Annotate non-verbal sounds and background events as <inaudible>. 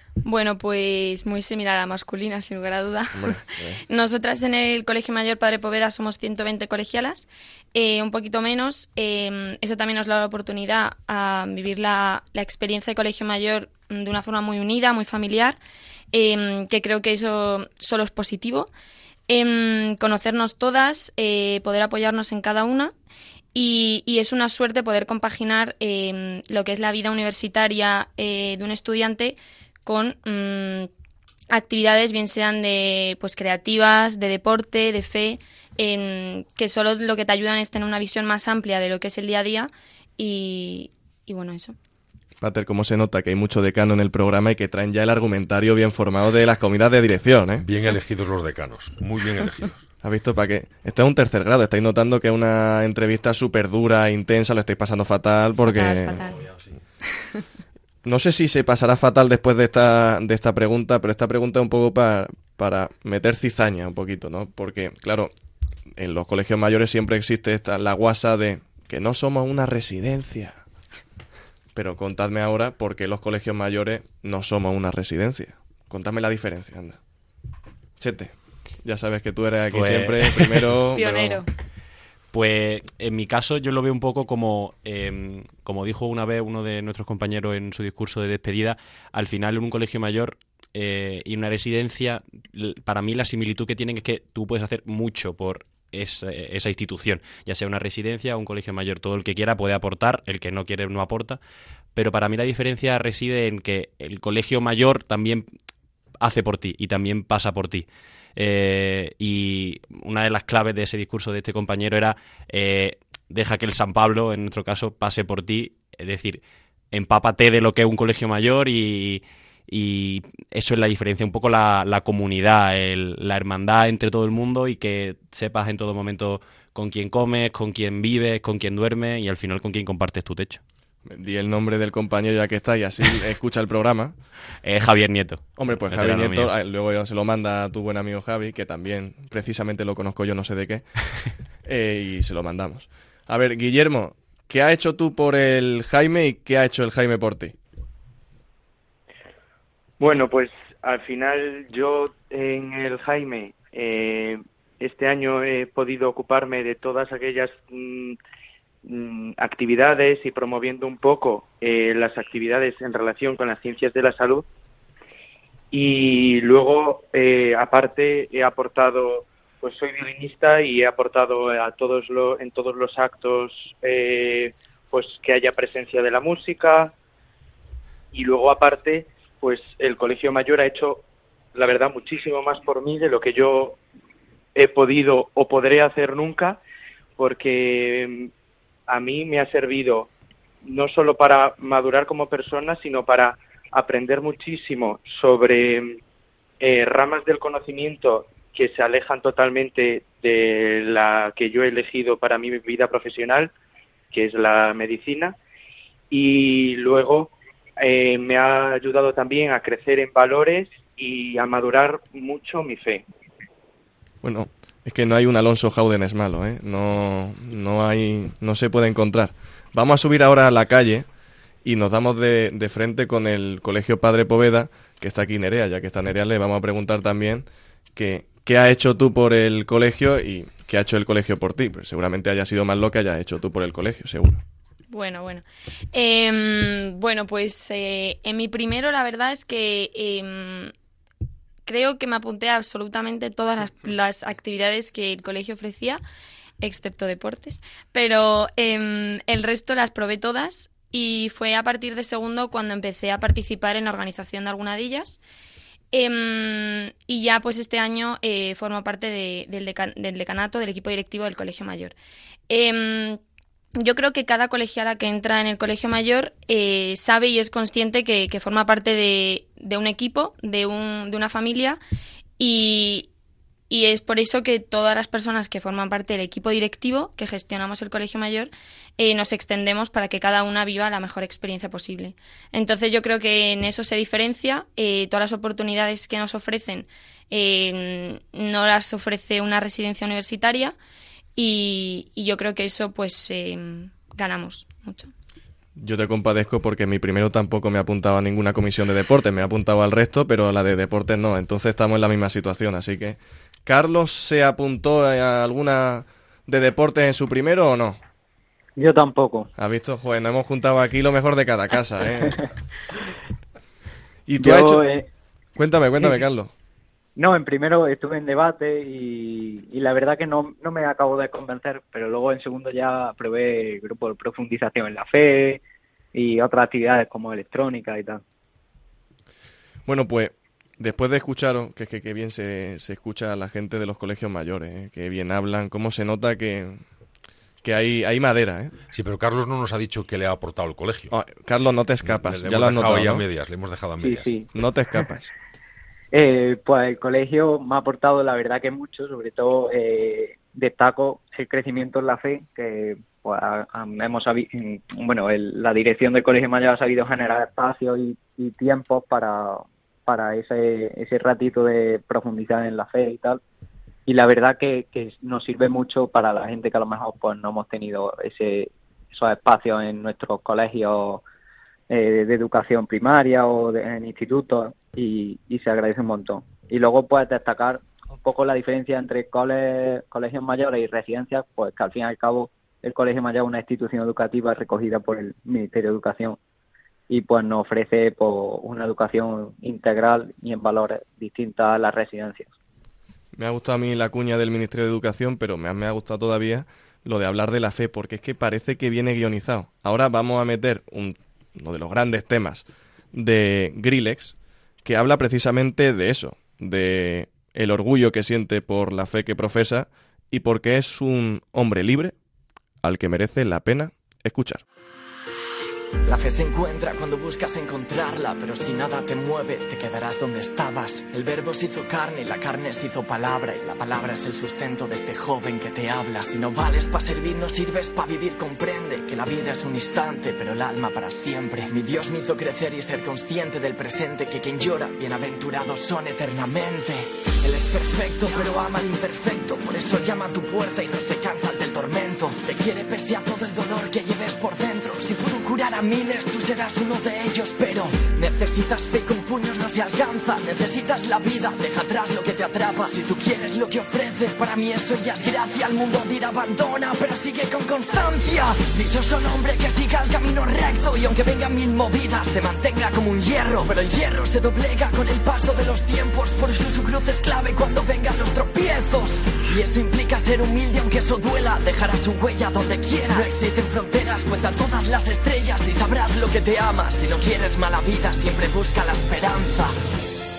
Bueno, pues muy similar a la masculina, sin lugar a duda. <laughs> Nosotras en el Colegio Mayor Padre Poveda somos 120 colegialas, eh, un poquito menos. Eh, eso también nos da la oportunidad a vivir la, la, experiencia de Colegio Mayor de una forma muy unida, muy familiar, eh, que creo que eso solo es positivo. conocernos todas, poder apoyarnos en cada una y, y, es una suerte poder compaginar lo que es la vida universitaria de un estudiante con mm, actividades bien sean de pues creativas, de deporte, de fe, que solo lo que te ayudan es tener una visión más amplia de lo que es el día a día y bueno, eso. Pater, ¿cómo se nota que hay mucho decano en el programa y que traen ya el argumentario bien formado de las comidas de dirección? ¿eh? Bien elegidos los decanos, muy bien elegidos. <laughs> ¿Has visto para qué? Esto es un tercer grado, estáis notando que es una entrevista súper dura, intensa, lo estáis pasando fatal porque... Fatal, fatal. <laughs> No sé si se pasará fatal después de esta, de esta pregunta, pero esta pregunta es un poco para, para meter cizaña un poquito, ¿no? Porque, claro, en los colegios mayores siempre existe esta, la guasa de que no somos una residencia. Pero contadme ahora por qué los colegios mayores no somos una residencia. Contadme la diferencia, anda. Chete, ya sabes que tú eres aquí pues siempre primero. <laughs> Pionero. Pues en mi caso yo lo veo un poco como, em, como dijo una vez uno de nuestros compañeros en su discurso de despedida, al final en un colegio mayor eh, y una residencia, para mí la similitud que tienen es que tú puedes hacer mucho por esa, esa, institución, ya sea una residencia o un colegio mayor. Todo el que quiera puede aportar, el que no quiere no aporta. Pero para mí la diferencia reside en que el colegio mayor también hace por ti y también pasa por ti. Eh, y una de las claves de ese discurso de este compañero era eh, deja que el San Pablo, en nuestro caso, pase por ti, es decir, empápate de lo que es un colegio mayor y, eso es la diferencia, un poco la, la comunidad, la hermandad entre todo el mundo y que sepas en todo momento con quién comes, con quién vives, con quién duermes y al final con quién compartes tu techo. Di el nombre del compañero ya que está y así <laughs> escucha el programa. Javier Nieto. Hombre, pues Javier Nieto, ah, luego se lo manda a tu buen amigo Javi, que también precisamente lo conozco yo no sé de qué, <laughs> eh, y se lo mandamos. A ver, Guillermo, ¿qué ha hecho tú por el Jaime y qué ha hecho el Jaime por ti? Bueno, pues al final yo en el Jaime eh, este año he podido ocuparme de todas aquellas... Mm, Mm, actividades y promoviendo un poco eh, las actividades en relación con las ciencias de la salud. Y luego, eh, aparte, he aportado, pues soy violinista y he aportado a todos lo, en todos los actos, eh, pues que haya presencia de la música. Y luego, aparte, pues el Colegio Mayor ha hecho, la verdad, muchísimo más por mí de lo que yo he podido o podré hacer nunca, porque a mí me ha servido no solo para madurar como persona, sino para aprender muchísimo sobre eh, ramas del conocimiento que se alejan totalmente de la que yo he elegido para mi vida profesional, que es la medicina, y luego eh, me ha ayudado también a crecer en valores y a madurar mucho mi fe. Bueno, es que no hay un Alonso es malo, ¿eh? No, no hay, no se puede encontrar. Vamos a subir ahora a la calle y nos damos de, frente con el Colegio Padre Poveda, que está aquí Nerea, ya que está Nerea, le vamos a preguntar también que, qué has hecho tú por el colegio y qué ha hecho el colegio por ti. Pues seguramente haya sido más lo que hayas hecho tú por el colegio, seguro. Bueno, bueno. Em, bueno, pues eh, en mi primero la verdad es que em, creo que me apunté a absolutamente todas las, <laughs> las, actividades que el colegio ofrecía, excepto deportes, pero em, el resto las probé todas y fue a partir de segundo cuando empecé a participar en la organización de alguna de ellas. Y ya pues este año eh, formo parte de, del, del, decanato, del equipo directivo del Colegio Mayor. Yo creo que cada colegiala que entra en el colegio mayor eh, sabe y es consciente que, forma parte de, de, un equipo, de, un, de una familia y, y, es por eso que todas las personas que forman parte del equipo directivo que gestionamos el colegio mayor eh, nos extendemos para que cada una viva la mejor experiencia posible. Entonces yo creo que en eso se diferencia. Eh, todas las oportunidades que nos ofrecen eh, no las ofrece una residencia universitaria y, y yo creo que eso pues eh, ganamos mucho. Yo te compadezco porque mi primero tampoco me apuntaba a ninguna comisión de deportes, me ha apuntado al resto, pero a la de deportes no. Entonces estamos en la misma situación. Así que, ¿Carlos se apuntó a alguna de deportes en su primero o no? Yo tampoco. ¿Has visto? Joder, nos hemos juntado aquí lo mejor de cada casa, ¿eh? <laughs> ¿Y tú Yo, has hecho...? eh, Cuéntame, cuéntame, Carlos. No, en primero estuve en debate y, y la verdad que no, no me acabo de convencer, pero luego en segundo ya probé grupo de profundización en la fe y otras actividades como electrónica y tal. Bueno, pues después de escucharos, que es que, que bien se, se, escucha a la gente de los colegios mayores, ¿eh? que bien hablan, cómo se nota que, que hay, hay madera, ¿eh? Sí, pero Carlos no nos ha dicho qué le ha aportado el colegio. Oh, Carlos, no te escapas, le, le ya lo has dejado notado, ya ¿no? a medias, le hemos dejado a medias. Sí, sí. No te escapas. Eh, pues el colegio me ha aportado la verdad que mucho, sobre todo eh, destaco el crecimiento en la fe, que pues, a, a, hemos bueno, el, la dirección del colegio mayor ha sabido generar espacios y, y tiempos para, para ese, ese ratito de profundizar en la fe y tal. Y la verdad que, nos sirve mucho para la gente que a lo mejor pues no hemos tenido ese, esos espacios en nuestros colegios eh, de educación primaria o de, en institutos y, y, se agradece un montón. Y luego pues destacar un poco la diferencia entre cole, colegios mayores y residencias, pues que al fin y al cabo el colegio mayor es una institución educativa recogida por el Ministerio de Educación y pues nos ofrece pues, una educación integral y en valores distintas a las residencias. Me ha gustado a mí la cuña del Ministerio de Educación, pero me ha, me ha gustado todavía lo de hablar de la fe, porque es que parece que viene guionizado. Ahora vamos a meter un, uno de los grandes temas de Grillex, que habla precisamente de eso, de el orgullo que siente por la fe que profesa y porque es un hombre libre al que merece la pena escuchar. La fe se encuentra cuando buscas encontrarla, pero si nada te mueve, te quedarás donde estabas. El verbo se hizo carne y la carne se hizo palabra, y la palabra es el sustento de este joven que te habla. Si no vales para servir, no sirves para vivir, comprende que la vida es un instante, pero el alma para siempre. Mi Dios me hizo crecer y ser consciente del presente, que quien llora, bienaventurados son eternamente. Él es perfecto, pero ama al imperfecto, por eso llama a tu puerta y no se cansa ante el Te quiere pese a todo el dolor que lleves por dentro. Si pudo curar a miles, tú serás uno de ellos, pero necesitas fe con puños no se alcanza. Necesitas la vida, deja atrás lo que te atrapa. Si tú quieres lo que ofrece, para mí eso ya es gracia. El mundo dirá abandona, pero sigue con constancia. Dichoso hombre que siga el camino recto y aunque vengan mil movidas, se mantenga como un hierro. Pero el hierro se doblega con el paso de los tiempos, por eso su cruz es clave cuando vengan los tropiezos. Y eso implica ser humilde aunque eso duela, dejará su huella donde quiera. No existen fronteras, cuenta todas las estrellas y sabrás lo que te amas. Si no quieres mala vida, siempre busca la esperanza.